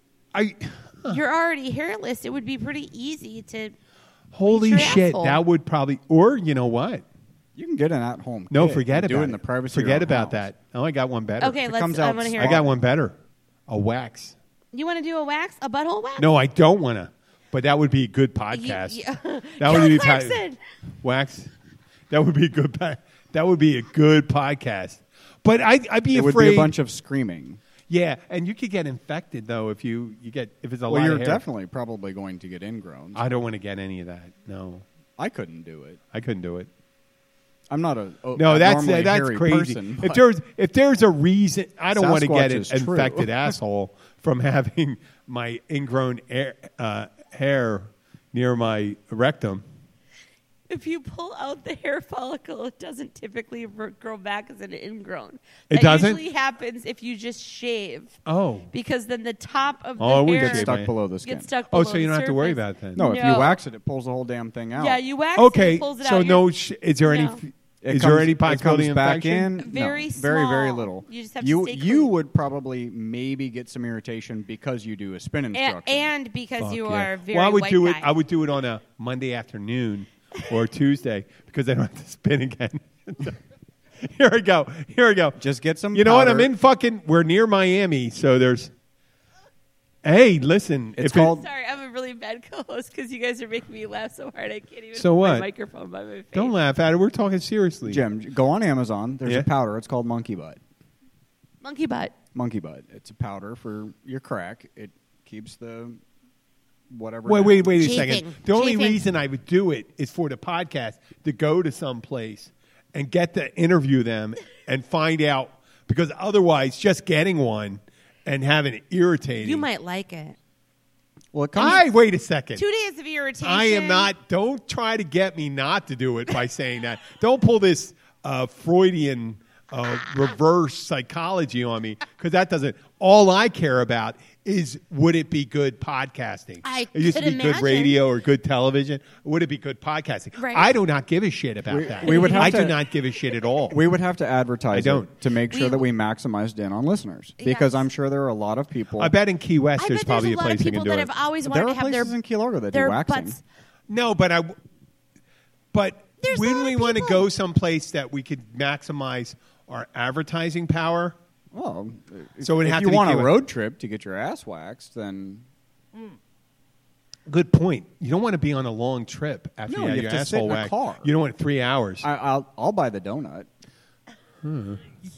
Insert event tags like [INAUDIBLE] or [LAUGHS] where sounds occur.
I. you're already hairless. It would be pretty easy to. Holy your shit! asshole. That would probably, or you know what? You can get an at home. No, forget and about do it in it. the privacy. of Forget your about house. that. Oh, I got one better. Okay, It let's. comes I out want to hear. I it. got one better. A wax. You want to do a wax, a butthole wax? No, I don't want to. But that would be a good You- podcast. you- [LAUGHS] That Kelly would be pa- Clarkson. wax. That would be a good. Pa- that would be a good podcast. But I, I'd be It afraid. would be a bunch of screaming. yeah, and you could get infected though if you you get if it's a well, lot you're of hair. definitely probably going to get ingrown. I, I don't want to get any of that. No, couldn't do it. I couldn't do it. I'm not a oh, No, that's normally that's hairy crazy. person, if but there's if there's a reason, I don't want to Sasquatch get an is true. [LAUGHS] infected asshole from having my ingrown air, uh, hair near my rectum. If you pull out the hair follicle, it doesn't typically r- grow back as an ingrown. It That doesn't? usually happens if you just shave, Oh, because then the top of the Oh, I would hair get stuck man. below the skin. gets stuck. below oh, so you the don't have to worry surface. about that. No, if No. you wax it, it pulls the whole damn thing out. Yeah, you wax. It, Okay, it pulls it so out. You're- no, sh- is there any? No. f- It Is there comes- any it comes possibility of back infection? in? No, Very very, very small. little. You just have to you stay you clean. would probably maybe get some irritation because you do a spin A- instruction. and because Fuck you yeah. are a very well, I would white do guy. [LAUGHS] it. I would do it on a Monday afternoon or Tuesday because I don't have to spin again. [LAUGHS] Here I go. Here I go. Just get some You know what? I'm powder. in fucking. We're near Miami, so there's. Hey, listen. It's it- called- Sorry, I'm a really bad co-host because you guys are making me laugh so hard I can't even. So hold what? My microphone by my face. don't laugh at it. We're talking seriously. Jim, go on Amazon. There's Yeah. a powder. It's called Monkey Butt. Monkey butt. Monkey Butt. It's a powder for your crack. It keeps the whatever. Wait, down. wait, wait a Chafing. second. The only Chafing. reason I would do it is for the podcast to go to some place and get to interview them and find out because otherwise, just getting one and having it irritating. You might like it. Well, it comes. I wait a second. Two days of irritation. I am not. Don't try to get me not to do it by saying that. Don't pull this uh, Freudian uh, reverse psychology on me because that doesn't. All I care about is would it be good podcasting? I it used to be could good imagine. radio or good television. Would it be good podcasting? Right. I do not give a shit about that. we would have I to- do not give a shit at all. we would have to advertise I don't. it to make sure We- that we maximized in on listeners Yes. because I'm sure there are a lot of people. I bet in Key West I there's bet probably there's a lot place of people you can that do have it. always wanted there to are have places their in Key Largo that do their waxing. butts. No, but I. w- But There's a lot when of we want to people. go someplace that we could maximize our advertising power, Well, So it'd if have you to be want a Key West. road trip to get your ass waxed, then Good point. You don't want to be on a long trip after No, you you have have your to sit asshole in a whacked. car. You don't want three hours. I, I'll I'll buy the donut. Hmm.